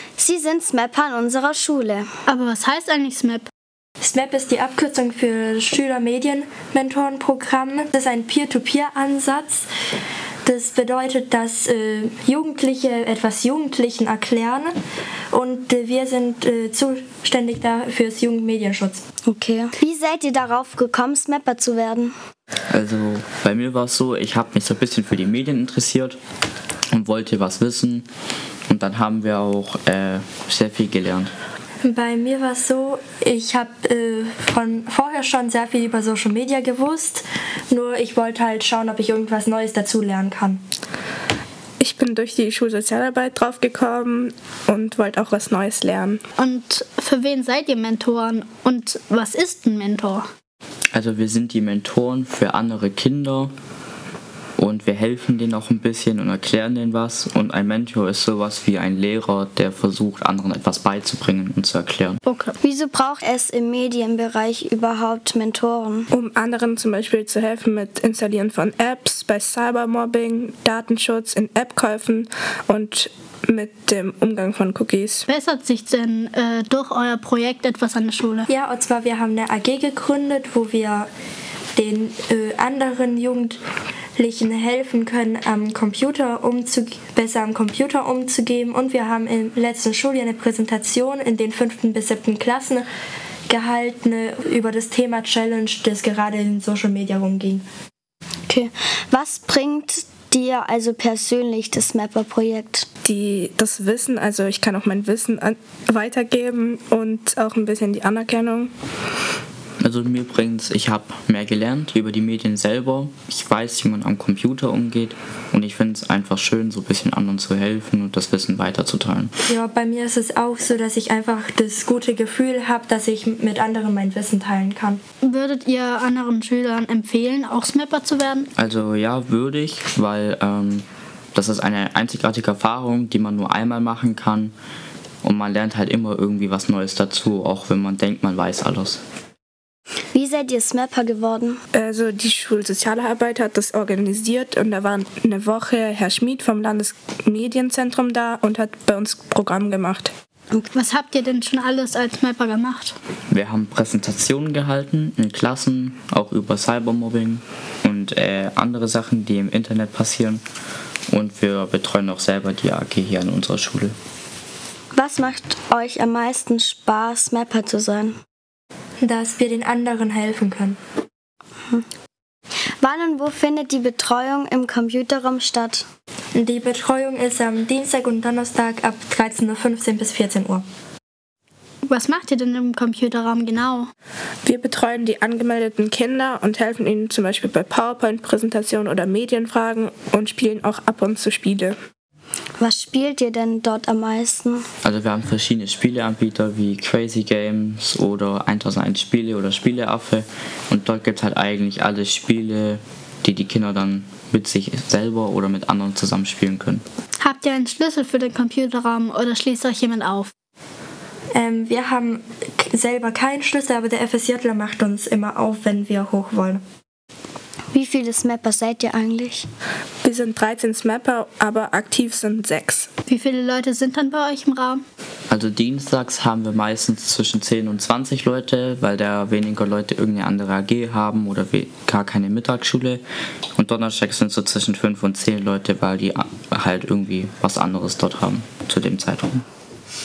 Sie sind Smapper an unserer Schule. Aber was heißt eigentlich SMAP? SMAP ist die Abkürzung für Schülermedienmentorenprogramm. Das ist ein Peer-to-Peer-Ansatz. Das bedeutet, dass äh, Jugendliche etwas Jugendlichen erklären und äh, wir sind äh, zuständig dafür das Jugendmedienschutz. Okay. Wie seid ihr darauf gekommen, Smapper zu werden? also bei mir war es so, ich habe mich so ein bisschen für die Medien interessiert und wollte was wissen. Und dann haben wir auch äh, sehr viel gelernt. Bei mir war es so, ich habe äh, von vorher schon sehr viel über Social Media gewusst, nur ich wollte halt schauen, ob ich irgendwas Neues dazulernen kann. ich bin durch die Schulsozialarbeit draufgekommen und wollte auch was Neues lernen. Und für wen seid ihr Mentoren? Und was ist ein Mentor? Also wir sind die Mentoren für andere Kinder und wir helfen denen auch ein bisschen und erklären denen was. Und ein Mentor ist sowas wie ein Lehrer, der versucht, anderen etwas beizubringen und zu erklären. Okay. Wieso braucht es im Medienbereich überhaupt Mentoren? Um anderen zum Beispiel zu helfen mit Installieren von Apps, bei Cybermobbing, Datenschutz in App-Käufen und mit dem Umgang von Cookies. Bessert sich denn äh, durch euer Projekt etwas an der Schule? Ja, und zwar wir haben eine AG gegründet, wo wir den äh, anderen Jugendlichen helfen können, am Computer umzu- besser am Computer umzugehen. Und wir haben im letzten Schuljahr eine Präsentation in den fünften bis siebten Klassen gehalten äh, über das Thema Challenge, das gerade in Social Media rumging. Okay. Was bringt dir also persönlich das Smapper-Projekt? die, das Wissen, also ich kann auch mein Wissen an, weitergeben und auch ein bisschen die Anerkennung. Also mir bringt's, ich habe mehr gelernt über die Medien selber. Ich weiß, wie man am Computer umgeht und ich finde es einfach schön, so ein bisschen anderen zu helfen und das Wissen weiterzuteilen. Ja, bei mir ist es auch so, dass ich einfach das gute Gefühl habe, dass ich mit anderen mein Wissen teilen kann. Würdet ihr anderen Schülern empfehlen, auch Smapper zu werden? Also ja, würdig, weil ähm, das ist eine einzigartige Erfahrung, die man nur einmal machen kann. Und man lernt halt immer irgendwie was Neues dazu, auch wenn man denkt, man weiß alles. Wie seid ihr Smapper geworden? Also die Schulsozialarbeit hat das organisiert und da war eine Woche Herr Schmid vom Landesmedienzentrum da und hat bei uns Programm gemacht. Was habt ihr denn schon alles als Smapper gemacht? Wir haben Präsentationen gehalten in Klassen, auch über Cybermobbing und äh, andere Sachen, die im Internet passieren. Und wir betreuen auch selber die AG hier an unserer Schule. Was macht euch am meisten Spaß, Smapper zu sein? Dass wir den anderen helfen können. Wann und wo findet die Betreuung im Computerraum statt? Die Betreuung ist am Dienstag und Donnerstag ab 13.15 Uhr bis 14 Uhr. Was macht ihr denn im Computerraum genau? Wir betreuen die angemeldeten Kinder und helfen ihnen zum Beispiel bei PowerPoint-Präsentationen oder Medienfragen und spielen auch ab und zu Spiele. Was spielt ihr denn dort am meisten? Also wir haben verschiedene Spieleanbieter wie Crazy Games oder 1001 Spiele oder Spieleaffe und dort gibt es halt eigentlich alle Spiele, die die Kinder dann mit sich selber oder mit anderen zusammen spielen können. Habt ihr einen Schlüssel für den Computerraum oder schließt euch jemand auf? Ähm, wir haben k- selber keinen Schlüssel, aber der FSJler macht uns immer auf, wenn wir hoch wollen. Wie viele Smapper seid ihr eigentlich? Wir sind 13 Smapper, aber aktiv sind 6. Wie viele Leute sind dann bei euch im Raum? Also dienstags haben wir meistens zwischen 10 und 20 Leute, weil da weniger Leute irgendeine andere AG haben oder we- gar keine Mittagsschule. Und donnerstags sind so zwischen 5 und 10 Leute, weil die a- halt irgendwie was anderes dort haben zu dem Zeitraum.